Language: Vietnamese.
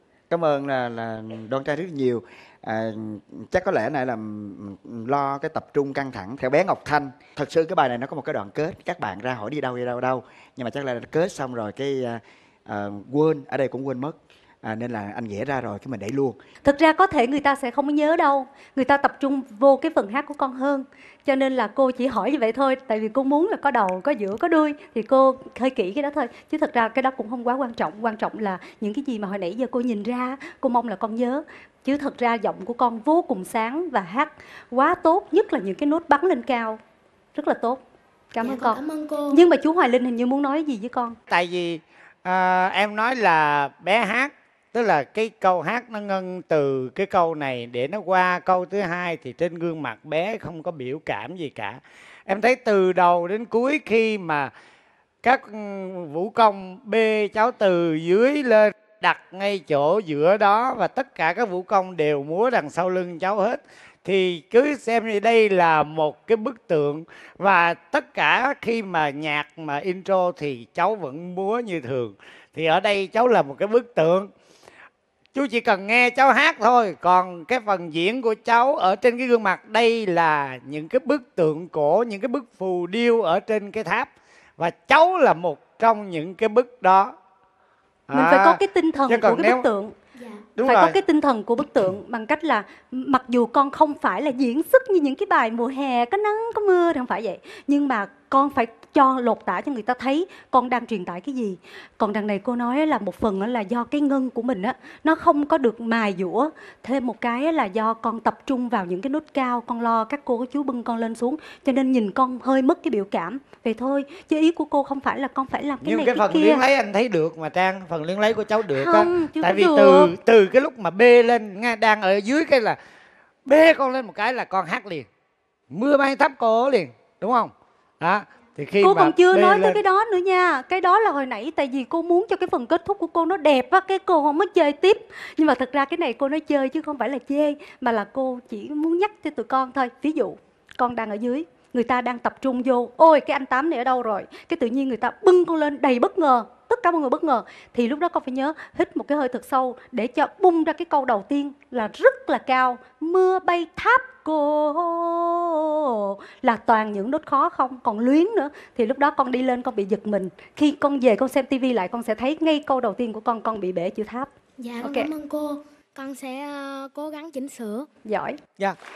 Cảm ơn là là đoan trai rất nhiều. À, chắc có lẽ này là lo cái tập trung căng thẳng theo bé ngọc thanh. Thật sự cái bài này nó có một cái đoạn kết các bạn ra hỏi đi đâu đi đâu đâu. Nhưng mà chắc là kết xong rồi cái à, à quên ở đây cũng quên mất à, nên là anh vẽ ra rồi cái mình để luôn. Thực ra có thể người ta sẽ không có nhớ đâu. Người ta tập trung vô cái phần hát của con hơn. Cho nên là cô chỉ hỏi như vậy thôi tại vì cô muốn là có đầu có giữa có đuôi thì cô hơi kỹ cái đó thôi. Chứ thật ra cái đó cũng không quá quan trọng. Quan trọng là những cái gì mà hồi nãy giờ cô nhìn ra cô mong là con nhớ. Chứ thật ra giọng của con vô cùng sáng và hát quá tốt nhất là những cái nốt bắn lên cao. Rất là tốt. Cảm Dạ, ơn con con. cảm ơn cô. nhưng mà chú Hoài Linh hình như muốn nói gì với con? Tại vì à, em nói là bé hát tức là cái câu hát nó ngân từ cái câu này để nó qua câu thứ hai thì trên gương mặt bé không có biểu cảm gì cả. Em thấy từ đầu đến cuối khi mà các vũ công bê cháu từ dưới lên, đặt ngay chỗ giữa đó và tất cả các vũ công đều múa đằng sau lưng cháu hết, thì cứ xem như đây là một cái bức tượng. Và tất cả khi mà nhạc mà intro thì cháu vẫn múa như thường. Thì ở đây cháu là một cái bức tượng chú chỉ cần nghe cháu hát thôi. Còn cái phần diễn của cháu ở trên cái gương mặt đây là những cái bức tượng cổ những cái bức phù điêu ở trên cái tháp. Và cháu là một trong những cái bức đó. Mình phải có À, cái tinh thần của cái nếu- bức tượng Đúng phải rồi. có cái tinh thần của bức tượng bằng cách là mặc dù con không phải là diễn xuất như những cái bài mùa hè có nắng có mưa thì không phải vậy. Nhưng mà con phải cho lột tả cho người ta thấy con đang truyền tải cái gì. Còn đằng này cô nói là một phần là do cái ngân của mình á nó không có được mài dũa. Thêm một cái á là do con tập trung vào những cái nốt cao con lo các cô các chú bưng con lên xuống cho nên nhìn con hơi mất cái biểu cảm. Vậy thôi chứ ý của cô không phải là con phải làm cái nhưng này cái cái phần kia. liếng lấy anh thấy được mà trang phần liếng lấy của cháu được á. Không, chưa tại vì được. từ từ cái lúc mà bê lên nghe đang ở dưới cái là bê con lên một cái là con hát liền. Mưa bay thấp cổ liền đúng không đó thì khi cô mà còn chưa nói tới lên- cái đó nữa nha. Cái đó là hồi nãy tại vì cô muốn cho cái phần kết thúc của cô nó đẹp á cái cô không có chơi tiếp. Nhưng mà thật ra cái này cô nói chơi chứ không phải là chê mà là cô chỉ muốn nhắc cho tụi con thôi. Ví dụ con đang ở dưới người ta đang tập trung vô ôi cái anh tám này ở đâu rồi cái tự nhiên người ta bưng con lên đầy bất ngờ tất cả mọi người bất ngờ thì lúc đó con phải nhớ hít một cái hơi thật sâu để cho bung ra cái câu đầu tiên là rất là cao mưa bay tháp cô là toàn những nốt khó không còn luyến nữa thì lúc đó con đi lên con bị giật mình khi con về con xem tivi lại con sẽ thấy ngay câu đầu tiên của con con bị bể chữ tháp Dạ con Ok. cảm ơn cô. Con sẽ ờ, cố gắng chỉnh sửa. giỏi Dạ.